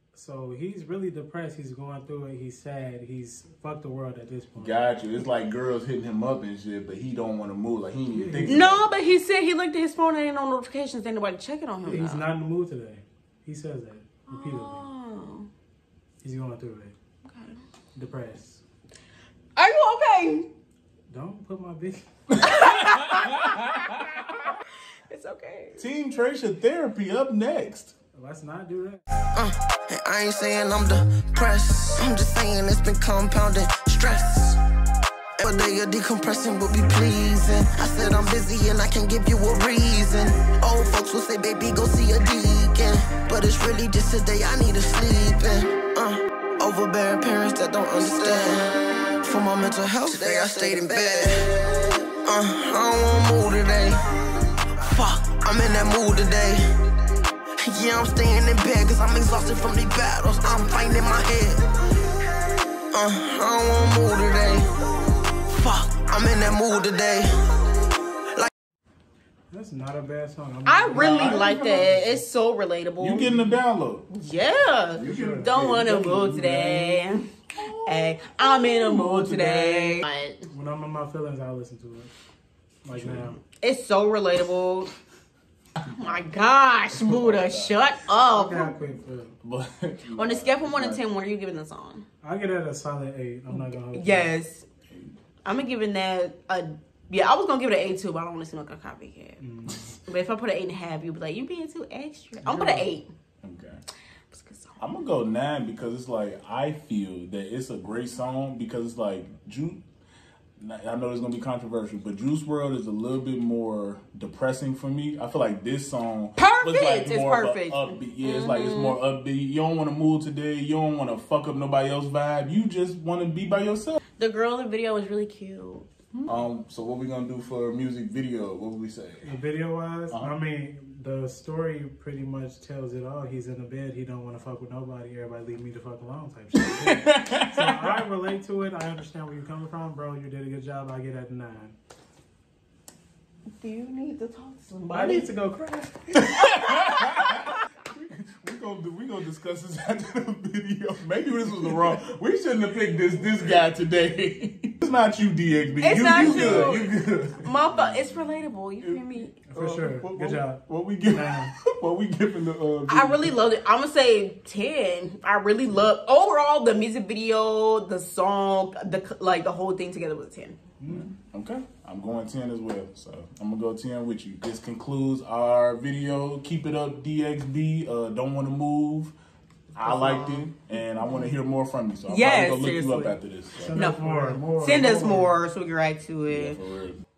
So he's really depressed. He's going through it. He's sad. He's fucked the world at this point. Got you. It's like girls hitting him up and shit, but he don't want to move. Like, he ain't even thinking. No, but he said he looked at his phone and ain't no notifications. Ain't nobody checking on him. He's now. not in the mood today. He says that repeatedly. Oh. He's going through it. Okay. Depressed. Are you okay? Don't put my bitch. It's okay. Team Tresha Therapy up next. Let's not do that. Uh, I ain't saying I'm depressed. I'm just saying it's been compounding stress. Every day of decompressing would be pleasing. I said I'm busy and I can't give you a reason. Old folks will say, baby, go see a deacon. But it's really just a day I need to sleep in. Uh, overbearing parents that don't understand. For my mental health, today I stayed in bed. Uh, I don't wanna move today. Fuck, I'm in that mood today. Yeah, I'm staying in bed cause I'm exhausted from these battles. I'm fighting in my head. Uh, I don't wanna move today. Fuck, I'm in that mood today. That's not a bad song. I'm I not- really like that. It's so relatable. You getting the download. Yeah. sure? Don't Yeah, wanna move move today. Hey, I'm in a mood today. But When I'm in my feelings, I listen to it. Like now. It's so relatable. Oh my gosh, Buddha, shut up. I quit But On a scale from one to ten, what are you giving the song? I get it a solid eight. I'm not gonna hold. Yes. I'm gonna giving that a yeah, I was gonna give it an eight too, but I don't want to seem like a copycat. Mm. But if I put an eight and a half, you'd be like, you being too extra. I'm gonna put an eight. okay. It's a good song. I'm gonna go nine because it's like I feel that it's a great song because it's like Juice. I know it's gonna be controversial, but Juice WRLD is a little bit more depressing for me. I feel like this song was like Perfect. It's more perfect. Of a upbeat. Yeah, it's like it's more upbeat. You don't want to move today. You don't want to fuck up nobody else's vibe. You just want to be by yourself. The girl in the video was really cute. Um. So what we gonna do for a music video? What would we say? The video wise, Uh-huh. I mean, the story pretty much tells it all. He's in the bed. He don't want to fuck with nobody. Everybody leave me the fuck alone type shit. so I relate to it. I understand where you're coming from, bro. You did a good job. I get at nine. Do you need to talk to somebody? I need to go cry. We gonna we gonna discuss this after the video. Maybe this was the wrong. We shouldn't have picked this this guy today. It's not you, DXB. It's you, not you you. good. You good. Motherfucker, it's relatable. You feel me? For sure. What, Good what, job. What we give? Nah. what we giving the? Uh, I really loved it. I'm gonna say ten. I really love overall the music video, the song, the like the whole thing together was a ten. Okay, I'm going 10 as well. So I'm gonna go 10 with you. This concludes our video. Keep it up, DXB. Uh, don't want to move. I liked it, and I want to hear more from you. So I'll Yes, probably go look you up seriously. after this. So, Send No. us more. more Send us more. more so we can react to yeah, it. for real.